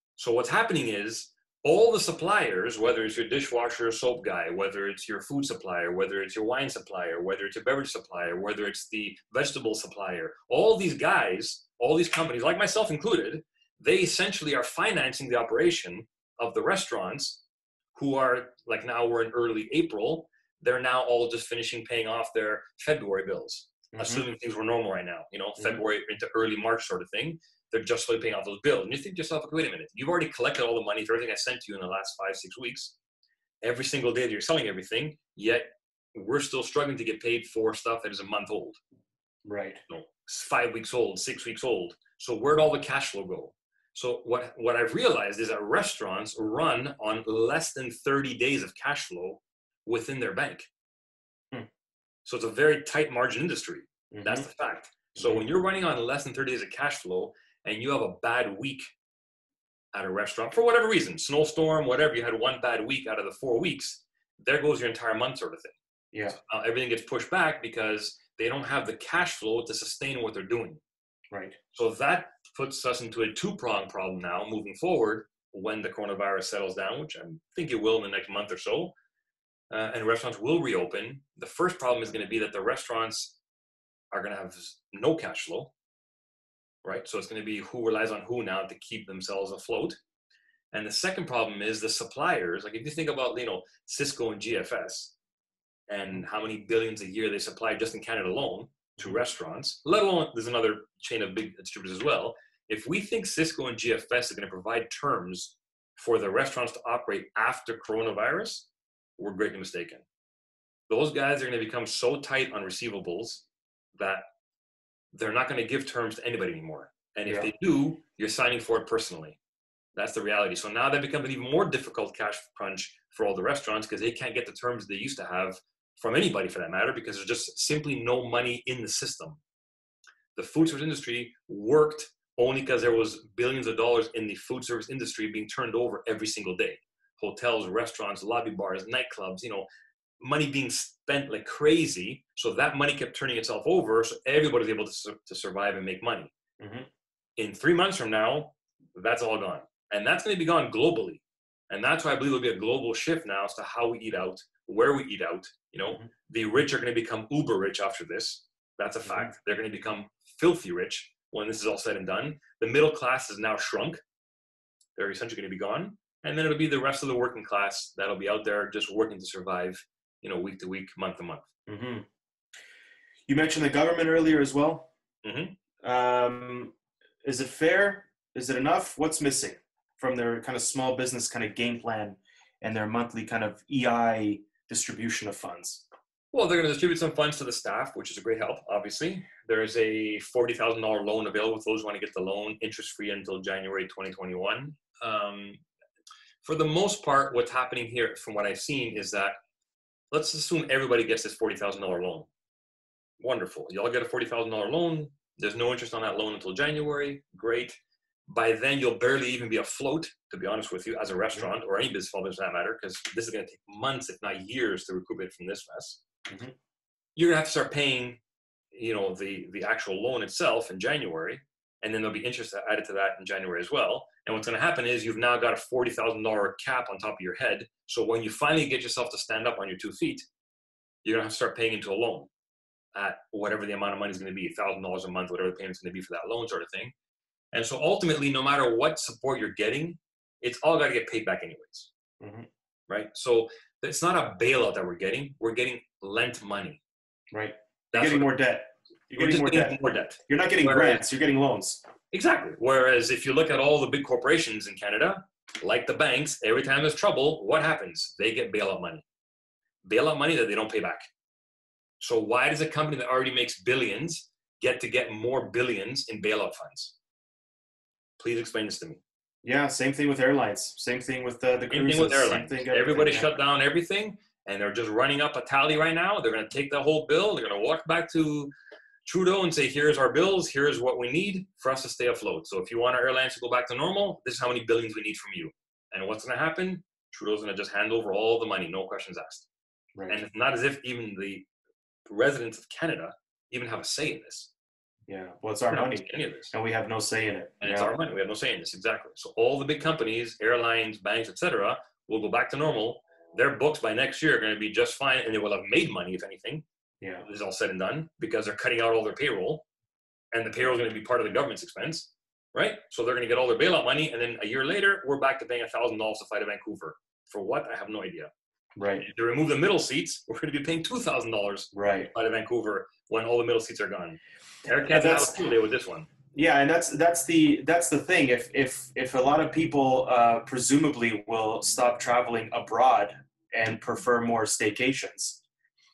So what's happening is all the suppliers, whether it's your dishwasher or soap guy, whether it's your food supplier, whether it's your wine supplier, whether it's your beverage supplier, whether it's the vegetable supplier, all these guys, all these companies, like myself included, they essentially are financing the operation of the restaurants who are like now we're in early April, they're now all just finishing paying off their February bills, mm-hmm. assuming things were normal right now, you know, mm-hmm. February into early March sort of thing they're just slowly paying off those bills. And you think to yourself, okay, wait a minute, you've already collected all the money for everything I sent you in the last five, six weeks. Every single day that you're selling everything, yet we're still struggling to get paid for stuff that is a month old. Right. You know, five weeks old, six weeks old. So where'd all the cash flow go? So what what I've realized is that restaurants run on less than 30 days of cash flow within their bank. Hmm. So it's a very tight margin industry. Mm-hmm. That's the fact. So mm-hmm. when you're running on less than 30 days of cash flow, and you have a bad week at a restaurant for whatever reason, snowstorm, whatever, you had one bad week out of the four weeks, there goes your entire month sort of thing. Yeah. So, uh, everything gets pushed back because they don't have the cash flow to sustain what they're doing. Right. So that puts us into a two prong problem now moving forward when the coronavirus settles down, which I think it will in the next month or so, uh, and restaurants will reopen. The first problem is going to be that the restaurants are going to have no cash flow right? So it's going to be who relies on who now to keep themselves afloat. And the second problem is the suppliers. Like if you think about, you know, Sysco and GFS and how many billions a year they supply just in Canada alone to restaurants, let alone there's another chain of big distributors as well. If we think Sysco and GFS are going to provide terms for the restaurants to operate after coronavirus, we're greatly mistaken. Those guys are going to become so tight on receivables that they're not going to give terms to anybody anymore. And if yeah. they do, you're signing for it personally. That's the reality. So now that becomes an even more difficult cash crunch for all the restaurants because they can't get the terms they used to have from anybody for that matter because there's just simply no money in the system. The food service industry worked only because there was billions of dollars in the food service industry being turned over every single day. Hotels, restaurants, lobby bars, nightclubs, you know, money being spent like crazy. So that money kept turning itself over. So everybody's able to, su- to survive and make money. Mm-hmm. In three months from now, that's all gone. And that's going to be gone globally. And that's why I believe there'll be a global shift now as to how we eat out, where we eat out. You know, mm-hmm. the rich are going to become uber rich after this. That's a mm-hmm. fact. They're going to become filthy rich when this is all said and done. The middle class is now shrunk. They're essentially going to be gone. And then it'll be the rest of the working class that'll be out there just working to survive you know, week to week, month to month. Mm-hmm. You mentioned the government earlier as well. Mm-hmm. Um, is it fair? Is it enough? What's missing from their kind of small business kind of game plan and their monthly kind of EI distribution of funds? Well, they're going to distribute some funds to the staff, which is a great help, obviously. There's a $40,000 loan available for those who want to get the loan interest free until January 2021. Um, for the most part, what's happening here, from what I've seen, is that let's assume everybody gets this $40,000 loan. Wonderful. Y'all get a $40,000 loan. There's no interest on that loan until January. Great. By then, you'll barely even be afloat, to be honest with you, as a restaurant or any business for that matter, because this is going to take months, if not years, to recuperate from this mess. Mm-hmm. You're going to have to start paying, you know, the the actual loan itself in January, and then there'll be interest added to that in January as well. And what's going to happen is you've now got a forty thousand dollar cap on top of your head. So when you finally get yourself to stand up on your two feet, you're going to have to start paying into a loan at whatever the amount of money is going to be, thousand dollars a month, whatever the payment's going to be for that loan, sort of thing. And so ultimately, no matter what support you're getting, it's all got to get paid back anyways, mm-hmm. right? So it's not a bailout that we're getting; we're getting lent money. Right. You're getting more debt. You're getting, more, getting debt. more debt. You're not getting Whereas, grants. You're getting loans. Exactly. Whereas if you look at all the big corporations in Canada, like the banks, every time there's trouble, what happens? They get bailout money. Bailout money that they don't pay back. So why does a company that already makes billions get to get more billions in bailout funds? Please explain this to me. Yeah, same thing with airlines. Same thing with the, the same thing with airlines. Thing, Everybody yeah. shut down everything, and they're just running up a tally right now. They're going to take the whole bill. They're going to walk back to Trudeau and say, "Here's our bills. Here's what we need for us to stay afloat." So if you want our airlines to go back to normal, this is how many billions we need from you. And what's going to happen? Trudeau's going to just hand over all the money, no questions asked. Right. And it's not as if even the residents of Canada even have a say in this. Yeah, well, it's our money, any of this. and we have no say in it. And yeah. it's our money; we have no say in this. Exactly. So all the big companies, airlines, banks, etc., will go back to normal. Their books by next year are going to be just fine, and they will have made money, if anything. Yeah, this is all said and done because they're cutting out all their payroll, and the payroll is going to be part of the government's expense, right? So they're going to get all their bailout money, and then a year later, we're back to paying a thousand dollars to fly to Vancouver for what? I have no idea. Right. To remove the middle seats, we're going to be paying two thousand dollars right out of Vancouver when all the middle seats are gone. Air Canada today with this one. Yeah, and that's that's the that's the thing. If if if a lot of people uh, presumably will stop traveling abroad and prefer more staycations.